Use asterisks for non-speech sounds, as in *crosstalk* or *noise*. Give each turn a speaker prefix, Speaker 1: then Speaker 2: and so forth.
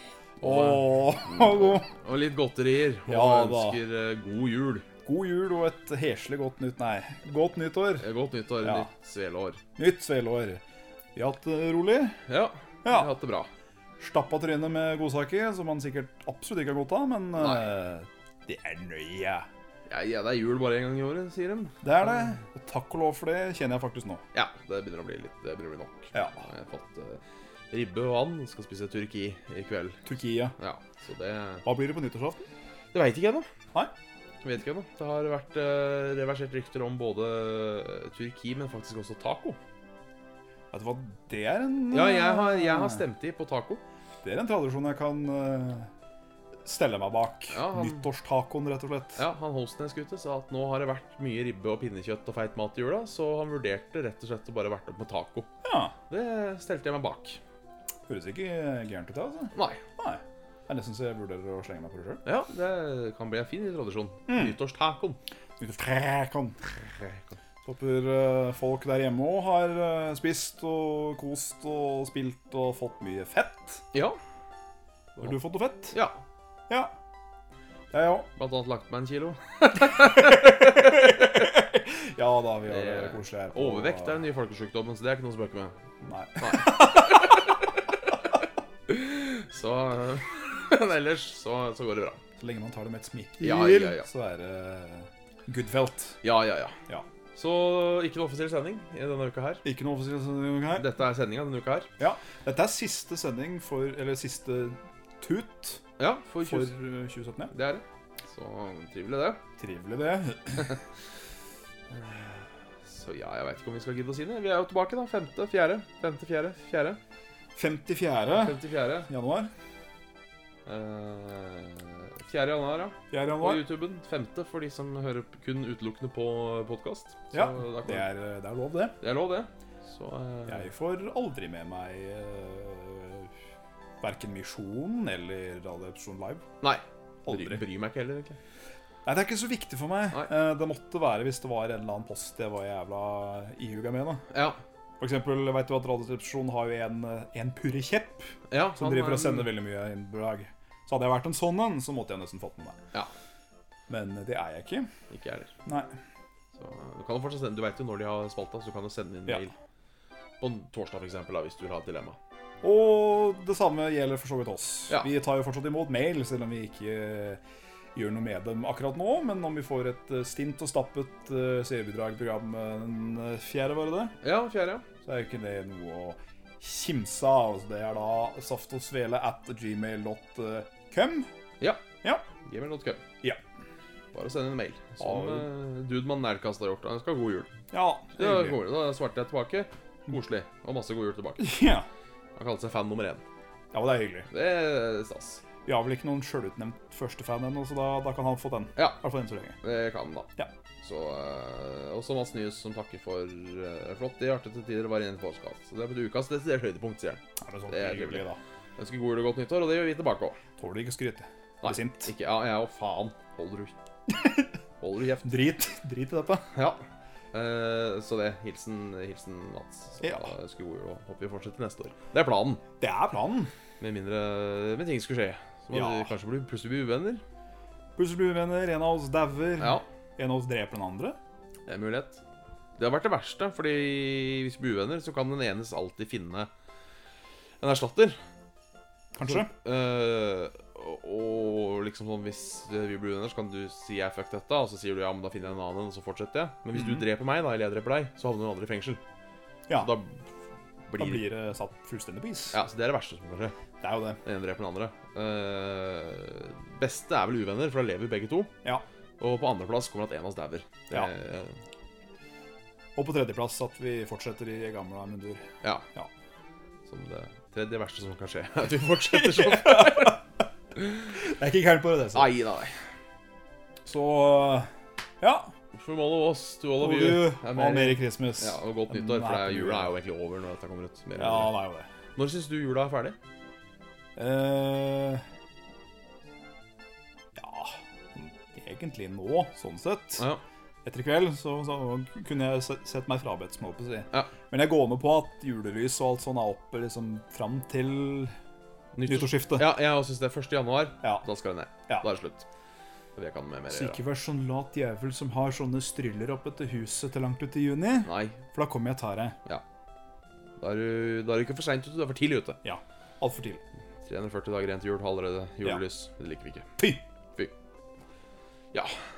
Speaker 1: *laughs*
Speaker 2: Og god,
Speaker 1: og litt godterier. Og
Speaker 2: Ja, da.
Speaker 1: ønsker eh, god jul.
Speaker 2: god jul og et heslig godt nytt Nei, godt nyttår.
Speaker 1: Eh, Godt nyttår,
Speaker 2: Ja.
Speaker 1: nytt svelår.
Speaker 2: Nytt svelår. Vi har hatt det rolig.
Speaker 1: Ja, vi
Speaker 2: Ja.
Speaker 1: har hatt det bra.
Speaker 2: Stappa trynet med godsaker, som han sikkert absolutt ikke har godt av, men eh, det er nøye.
Speaker 1: Ja, ja, det er jul bare en gang i året, sier de.
Speaker 2: Det er det. Og takk og lov for det kjenner jeg faktisk nå.
Speaker 1: Ja, det begynner å bli litt Det begynner å bli nok.
Speaker 2: Ja.
Speaker 1: Nå har Jeg har fått eh, ribbe og and. Skal spise turki i kveld.
Speaker 2: Turkia.
Speaker 1: Ja, så det
Speaker 2: Hva blir det på nyttårsaften?
Speaker 1: Det veit ikke ennå.
Speaker 2: Nei?
Speaker 1: Jeg Vet ikke ennå. Det har vært eh, reversert rykter om både eh, turki, men faktisk også taco.
Speaker 2: Vet du hva, det er en
Speaker 1: Ja, jeg har, jeg har stemt i på taco.
Speaker 2: Det er en tradisjon jeg kan eh, stelle meg bak.
Speaker 1: Ja, han-
Speaker 2: Nyttårstacoen, rett og slett.
Speaker 1: Ja, han Holsnes-gutte sa at nå har det vært mye ribbe og pinnekjøtt og feit mat i jula, så han vurderte rett og slett å bare vært opp med taco.
Speaker 2: Ja,
Speaker 1: Det stelte jeg meg bak.
Speaker 2: Høres ikke gærent ut, altså.
Speaker 1: Nei.
Speaker 2: Nei. Det er nesten så jeg vurderer å slenge meg på det sjøl.
Speaker 1: Ja, det kan bli en fin tradisjon.
Speaker 2: Mm.
Speaker 1: Nyttårstacoen.
Speaker 2: Nyttårstacoen. Håper eh, folk der hjemme òg har eh, spist og kost og spilt og fått mye fett.
Speaker 1: Ja.
Speaker 2: Har du fått noe fett?
Speaker 1: ja.
Speaker 2: Ja. Jeg òg.
Speaker 1: Blant annet lagt meg en kilo.
Speaker 2: Ja da, vi har det
Speaker 1: Det-
Speaker 2: koselig her. på-
Speaker 1: Overvekt er den nye folkesjukdommen, så det er ikke noe å spøke med.
Speaker 2: Nei.
Speaker 1: Så *laughs* Men ellers så, så går det bra.
Speaker 2: Så lenge man tar det med et smil,
Speaker 1: Ja, ja, ja.
Speaker 2: så er det Goodfelt.
Speaker 1: Ja, ja, ja.
Speaker 2: Ja.
Speaker 1: Så ikke noe offisiell sending i denne uka her.
Speaker 2: Ikke noe offisiell sending her.
Speaker 1: Dette er sendinga denne uka her.
Speaker 2: Ja, Dette er siste sending for Eller siste tut
Speaker 1: Ja, for,
Speaker 2: for
Speaker 1: for...
Speaker 2: eh, 2017. ja.
Speaker 1: Det er det. Så trivelig, det.
Speaker 2: Trivelig, det.
Speaker 1: Så ja, jeg veit ikke om vi skal gidde å si det. Vi er jo tilbake, da. Femte, fjerde, femte, fjerde, fjerde.
Speaker 2: 54.
Speaker 1: Femte, fjerde.
Speaker 2: januar.
Speaker 1: Eh, Fjerde januar, ja.
Speaker 2: 4.
Speaker 1: På
Speaker 2: januar.
Speaker 1: YouTuben. Femte for de som hører p- kun utelukkende på eh, podkast.
Speaker 2: Ja, Det er, eh, det er lov, det.
Speaker 1: det er lov, det. Så eh,
Speaker 2: Jeg får aldri med meg uh, verken Misjon eller Radioepisode Live.
Speaker 1: Nei.
Speaker 2: Aldri.
Speaker 1: Bry, bryr meg ikke heller, egentlig.
Speaker 2: Nei, Det er ikke så viktig for meg.
Speaker 1: Nei.
Speaker 2: Eh, det måtte være hvis det var en eller annen post jeg var jævla ihuga med. da
Speaker 1: Ja.
Speaker 2: For eksempel, jeg vet du at Radioresepsjonen har jo en, eh, en purre kjepp
Speaker 1: ja
Speaker 2: som
Speaker 1: han
Speaker 2: driver
Speaker 1: er
Speaker 2: og sender
Speaker 1: en-
Speaker 2: veldig mye innbrag. Så hadde jeg vært en sånn en, så måtte jeg nesten fått med meg.
Speaker 1: Ja.
Speaker 2: Men det er jeg ikke.
Speaker 1: Ikke jeg heller.
Speaker 2: Nei.
Speaker 1: Så du kan jo fortsatt sende Du veit jo når de har spalta, så du kan jo sende inn
Speaker 2: Ja.
Speaker 1: mail. På torsdag, for eksempel, da, hvis du vil ha et dilemma.
Speaker 2: Og det samme gjelder for så vidt oss.
Speaker 1: Ja.
Speaker 2: Vi tar jo fortsatt imot mail, selv om vi ikke eh, gjør noe med dem akkurat nå. Men om vi får et eh, stint og stappet eh, seriebidragprogram eh, den eh, fjerde, var det det?
Speaker 1: Ja, fjerde. ja.
Speaker 2: så er jo ikke det noe å kimse av. Altså, Det er da saftosvele at eh, gmail.com.
Speaker 1: Ja.
Speaker 2: Ja.
Speaker 1: Gmail.com.
Speaker 2: Ja.
Speaker 1: Bare send en mail. Som
Speaker 2: Ja.
Speaker 1: uh, Dudemann Nerdkast har gjort. Han skal ha god jul.
Speaker 2: Ja,
Speaker 1: Da,
Speaker 2: hyggelig.
Speaker 1: går det, da svarte jeg tilbake. Koselig. Og masse god jul tilbake.
Speaker 2: *laughs* Ja.
Speaker 1: Han kalte seg fan nummer én.
Speaker 2: ja, men det er hyggelig.
Speaker 1: Det er stas.
Speaker 2: Vi har vel ikke noen sjølutnevnt førstefan ennå, så da, da kan han få den.
Speaker 1: Ja.
Speaker 2: I hvert fall enn så lenge.
Speaker 1: Det kan han, da.
Speaker 2: Ja.
Speaker 1: Så eh, Også Mads Nyhus, som takker for uh, flott i hjertet til tider å være inne i podkast. Så det er på ukas desidert høydepunkt, sier han.
Speaker 2: Er det sånn
Speaker 1: Det er
Speaker 2: hyggelig, da?
Speaker 1: Ønsker god jul og godt nyttår, og det gjør vi tilbake
Speaker 2: *laughs*
Speaker 1: òg.
Speaker 2: Tåler ikke skryt.
Speaker 1: Nei.
Speaker 2: Blir sint.
Speaker 1: Ikke Ja, jeg og faen. Holder du
Speaker 2: *laughs*
Speaker 1: Holder du kjeft?
Speaker 2: Drit. Drit i dette.
Speaker 1: Ja. Eh, så det. Hilsen, hilsen Mats. Så
Speaker 2: Ja.
Speaker 1: ønsker god jul og håper vi fortsetter neste år. Det er planen.
Speaker 2: Det er planen.
Speaker 1: Med mindre med ting skulle skje. Så må
Speaker 2: Ja.
Speaker 1: vi kanskje bli, plutselig bli uvenner.
Speaker 2: Plutselig blir vi venner. En av oss dauer.
Speaker 1: Ja,
Speaker 2: En av oss dreper den andre.
Speaker 1: det er en mulighet. Det har vært det verste, fordi hvis vi blir uvenner, så kan den enes alltid finne en erstatter.
Speaker 2: Kanskje.
Speaker 1: Eh, og liksom sånn hvis vi blir uvenner, så kan du si 'jeg fuck dette', og så sier du 'ja, men da finner jeg en annen', og så fortsetter jeg. Men hvis du dreper meg, da, eller jeg dreper deg, så havner den andre i fengsel.
Speaker 2: Mm. Ja.
Speaker 1: Så da
Speaker 2: Da
Speaker 1: blir,
Speaker 2: blir det satt fullstendig på is.
Speaker 1: Ja, så det er det verste som kan skje.
Speaker 2: Det er jo det.
Speaker 1: Den ene dreper den andre. Eh, beste er vel uvenner, for da lever vi begge to.
Speaker 2: Ja.
Speaker 1: Og på andreplass kommer at en av oss dauer. Eh, Det-
Speaker 2: Ja. Og på tredjeplass at vi fortsetter i gamle mundur.
Speaker 1: Ja.
Speaker 2: Ja.
Speaker 1: Som det tredje verste som kan skje. At vi
Speaker 2: *laughs*
Speaker 1: fortsetter sånn.
Speaker 2: Det er ikke gærent på det, det. så.
Speaker 1: Nei, nei.
Speaker 2: Så ja.
Speaker 1: From all of us to all of
Speaker 2: Og
Speaker 1: you.
Speaker 2: du,
Speaker 1: Ja,
Speaker 2: og Merry Christmas.
Speaker 1: Ja, og godt nyttår, for det er,
Speaker 2: Happy
Speaker 1: jula er
Speaker 2: New
Speaker 1: jo egentlig over når dette kommer ut. Mer
Speaker 2: Year.
Speaker 1: eller
Speaker 2: Ja, det
Speaker 1: mindre.
Speaker 2: er jo det.
Speaker 1: Når syns du jula er ferdig?
Speaker 2: Eh, egentlig nå, sånn sett.
Speaker 1: Ja.
Speaker 2: Etter i kveld så, så kunne jeg se- sett meg frabedt, som jeg holdt på å si.
Speaker 1: Ja.
Speaker 2: Men jeg går med på at julelys og alt sånn er oppe liksom fram til
Speaker 1: Nyttårs...
Speaker 2: nyttårsskiftet.
Speaker 1: Ja, jeg også synes det er 1. januar.
Speaker 2: Ja.
Speaker 1: Da skal det ned.
Speaker 2: Ja.
Speaker 1: Da er det slutt. Det vil jeg ikke ha noe mer å
Speaker 2: Så
Speaker 1: gjøre.
Speaker 2: ikke vær sånn lat jævel som har sånne stryller oppe til huset til langt ut i juni,
Speaker 1: Nei.
Speaker 2: for da kommer jeg og tar deg.
Speaker 1: Da er du, da er du ikke for seint ute, du er for tidlig ute.
Speaker 2: Altfor tidlig.
Speaker 1: 340 dager igjen til jul har allerede julelys. Det liker vi ikke.
Speaker 2: Fy!
Speaker 1: Ja.